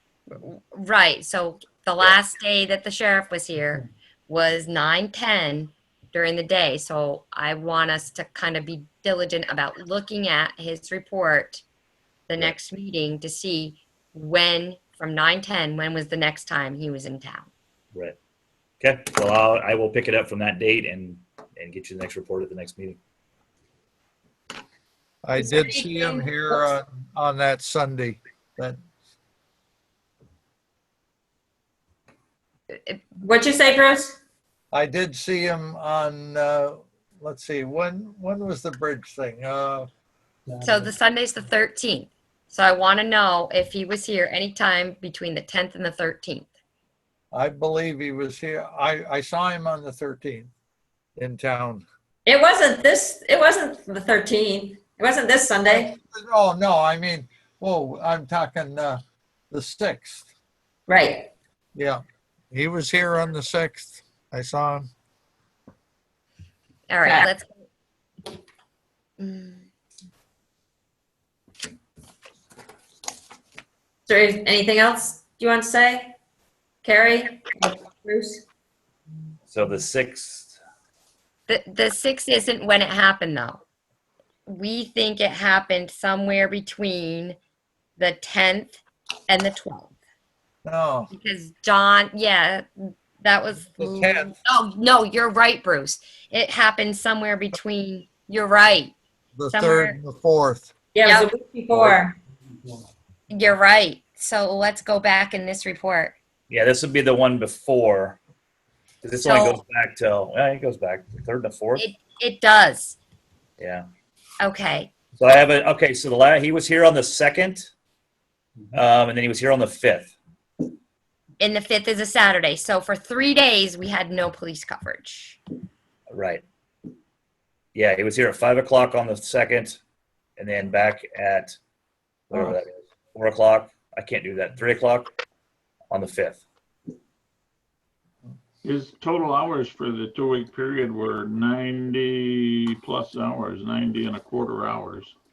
Right, so the last day that the sheriff was here was nine ten during the day, so I want us to kind of be diligent about looking at his report the next meeting to see when, from nine ten, when was the next time he was in town. Right. Okay, well, I'll, I will pick it up from that date and, and get you the next report at the next meeting. I Is there did see him anything here on, else? on that Sunday, that, What'd you say, Bruce? I did see him on, uh, let's see, when, when was the bridge thing? Uh, So the Sunday's the thirteenth, so I want to know if he was here anytime between the tenth and the thirteenth. I believe he was here, I, I saw him on the thirteenth in town. It wasn't this, it wasn't the thirteenth. It wasn't this Sunday, Oh, no, I mean, whoa, I'm talking, uh, the sixth, right? yeah. He was here on the sixth, I saw him. All right, Yeah. let's. Mm. Is there anything else you want to say? Carrie? Bruce? So the sixth, The, the six isn't when it happened though. We think it happened somewhere between the tenth and the twelfth. No, Because John, yeah, that was. The 10th. Oh, no, you're right, Bruce. It happened somewhere between, you're right, the Somewhere- third and the fourth. Yeah, it was the week before. you're right. So let's go back in this report. yeah, this would be the one before. 'cause this only So- goes back till, well, it goes back the third and the fourth, It does. yeah. Okay, So I have a, okay, so the la, he was here on the second, um, and then he was here on the fifth. and the fifth is a Saturday. So for three days, we had no police coverage. Right. Yeah, he was here at five o'clock on the second, and then back at whatever that is, four o'clock. I can't do that. Three o'clock on the fifth. his total hours for the two-week period were 90 plus hours, 90 and a quarter hours.